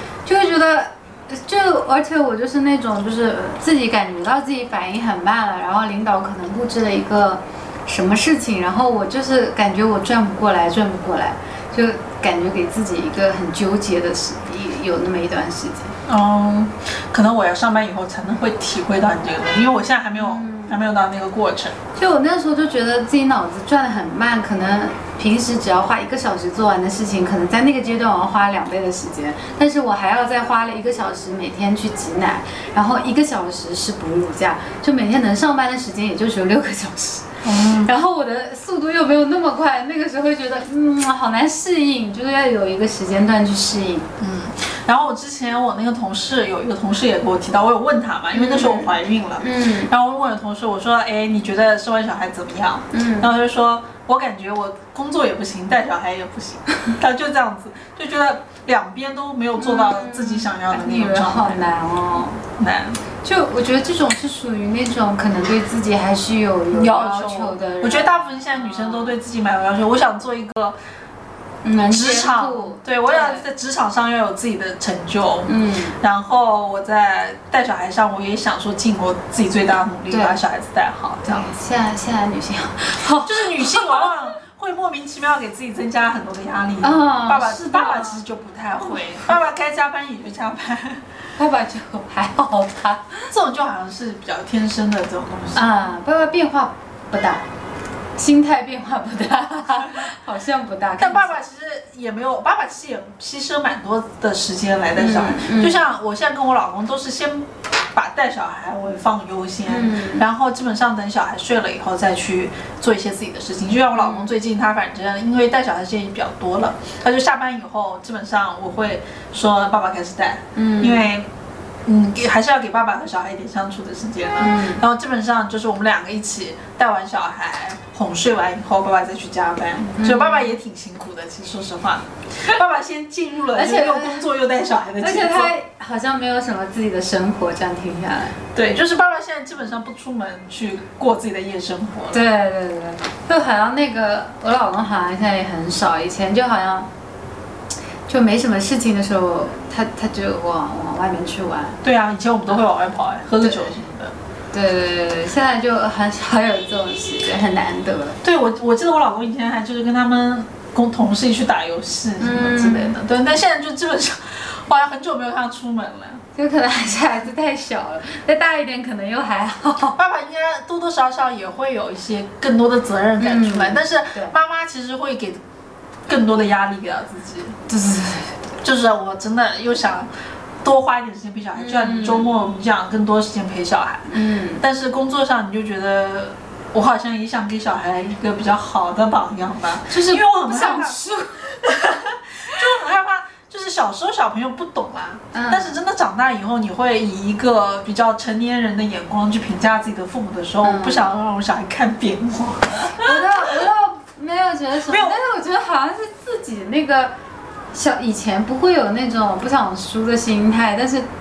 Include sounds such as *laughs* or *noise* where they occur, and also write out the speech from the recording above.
就会觉得，就而且我就是那种就是自己感觉到自己反应很慢了，然后领导可能布置了一个什么事情，然后我就是感觉我转不过来，转不过来，就感觉给自己一个很纠结的时，有那么一段时间。嗯，可能我要上班以后才能会体会到你这个东西，因为我现在还没有、嗯还没有到那个过程。就我那时候就觉得自己脑子转得很慢，可能平时只要花一个小时做完的事情，可能在那个阶段我要花两倍的时间，但是我还要再花了一个小时每天去挤奶，然后一个小时是哺乳假，就每天能上班的时间也就只有六个小时，嗯，然后我的速度又没有那么快，那个时候会觉得嗯好难适应，就是要有一个时间段去适应。然后我之前我那个同事有一个同事也给我提到，我有问他嘛，因为那时候我怀孕了，嗯然后我问我同事，我说，哎，你觉得生完小孩怎么样？嗯，然后他就说，我感觉我工作也不行，带小孩也不行， *laughs* 他就这样子，就觉得两边都没有做到自己想要的那女种人好状态，难哦。难。就我觉得这种是属于那种可能对自己还是有有要求的人，我觉得大部分现在女生都对自己蛮有要求。我想做一个能职场，对我想要在职场上要有自己的成就。嗯然后我在带小孩上，我也想说尽我自己最大的努力对把小孩子带好，这对样。，现在现在女性嗯就是女性往往会莫名其妙给自己增加很多的压力。啊爸爸是的嗯爸爸其实就不太会，爸爸该加班也就加班， *laughs* *laughs* 爸爸就还好吧，这种就好像是比较天生的这种东西。啊，爸爸变化不大，心态变化不大，好像不大，但爸爸其实也没有，爸爸其实也牺牲蛮多的时间来带小孩。嗯嗯就像我现在跟我老公都是先把带小孩为放优先，嗯然后基本上等小孩睡了以后再去做一些自己的事情。就像我老公最近他反正因为带小孩时间也比较多了，他就下班以后基本上我会说爸爸开始带，嗯因为嗯给还是要给爸爸和小孩一点相处的时间的。嗯然后基本上就是我们两个一起带完小孩，哄睡完以后，爸爸再去加班，嗯所以爸爸也挺辛苦的。其实说实话，爸爸先进入了而且又工作又带小孩的而节且奏。他好像没有什么自己的生活，这样听下来，对，就是爸爸现在基本上不出门去过自己的夜生活了。对对对，就好像那个我老公好像现在也很少，以前就好像。就没什么事情的时候，他他就往往外面去玩，对啊，以前我们都会往外跑，哎喝个酒什么的。对对对对，现在就很少有这种时间，很难得。对，我我记得我老公以前还就是跟他们共同事一起去打游戏什么之类的。嗯对，但现在就基本上， *laughs* 我好像很久没有看他出门了。就可能小孩子太小了，再大一点可能又还好。哦爸爸应该多多少少也会有一些更多的责任感出来，嗯但是对妈妈其实会给更多的压力给到自己。对对就是我真的又想多花一点时间陪小孩，就像你周末我们讲更多时间陪小孩，嗯，但是工作上你就觉得我好像也想给小孩一个比较好的榜样吧，就是因为我很不害怕想输。就很害怕。就是小时候小朋友不懂啊，嗯但是真的长大以后，你会以一个比较成年人的眼光去评价自己的父母的时候，嗯我不想让我小孩看扁我。我倒我倒没有觉得什么没有，但是我觉得好像是自己那个小以前不会有那种不想输的心态，但是